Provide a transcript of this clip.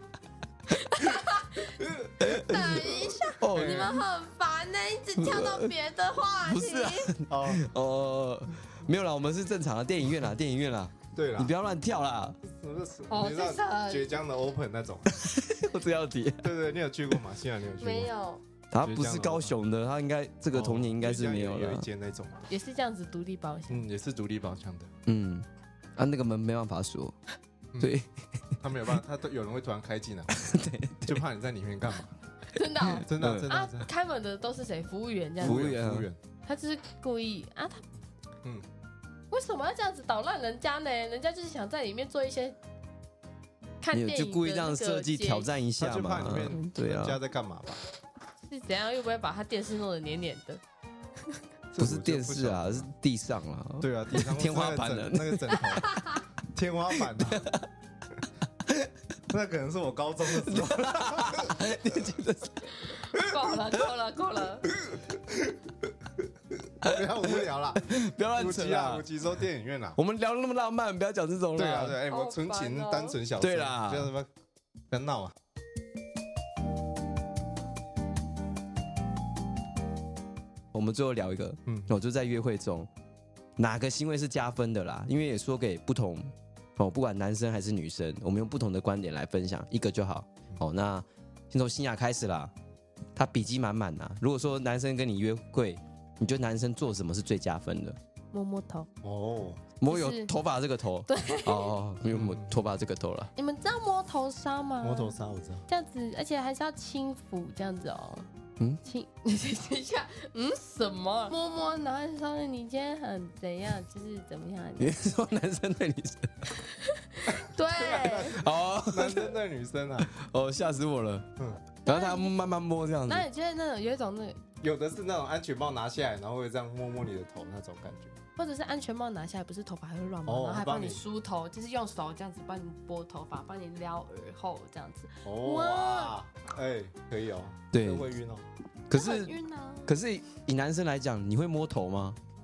等一下，哦，你们很烦呢、一直跳到别的话不题是。啊”哦，哦，没有啦，我们是正常的电影院啦，电影院啦，对啊了，你不要乱跳啦，什么是哦你知道这是很绝江的 open 那种，啊我这要提，对对，你有去过吗？现在你有去过？没，有，他不是高雄的，他应该这个童年应该是没有哦有一了，间那种，啊也是这样子独立包厢。嗯，也是独立包厢的，嗯，啊，那个门没办法锁，嗯对，他没有办法，他都有人会突然开进来，就怕你在里面干嘛？真的哦、真的嗯真啊的真！的，开门的都是谁？服务员这样服子，务员啊服务员，他就是故意啊，他嗯为什么要这样子捣乱人家呢？人家就是想在里面做一些看没电有影就故意让设计挑战。战一他下就怕嘛里面，对人家啊，在干嘛吧？是怎样？又不会把他电视弄得黏黏的？不是电视啊，这我是就不晓得地上啦， 对啊，地上天花板的那 个枕头，天花板啊，那可能是我高中的时候， 够了，够了，够了！不要无聊啦，不要无 乱扯极啊，啦无，极说电影院啦，我们聊那么浪漫，不要讲这种对啊，对啦，啊，哎，好我纯情烦哦单纯小，对啦不要什么，不要闹啊。我们最后聊一个，嗯我就在约会中，哪个行为是加分的啦？因为也说给不同哦，不管男生还是女生，我们用不同的观点来分享一个就好。嗯哦，那先从新雅开始啦，她笔记满满呐。如果说男生跟你约会，你觉得男生做什么是最加分的？摸摸头，哦，摸就有是头发这个头，对哦，没有摸嗯头发这个头了。你们知道摸头杀吗？摸头杀我知道，这样子，而且还是要轻抚这样子哦。嗯轻， 等一下，嗯，什么？摸摸，然后就说你今天很怎样，就是怎么样？ 你是说男生对女生？对，哦男生对女生啊，哦，吓死我了。嗯然后他慢慢摸这样子那，你觉得那种有一种那个，有的是那种安全帽拿下来，然后会这样摸摸你的头那种感觉。或者是安全帽拿下来，不是头发还会乱吗？哦然后还帮你帮你梳头，就是用手这样子帮你拨头发，帮你撩耳后这样子，哦哇哇，哎，可以哦，对这。会晕哦。可很是晕啊。可是以男生来讲，你会摸头吗？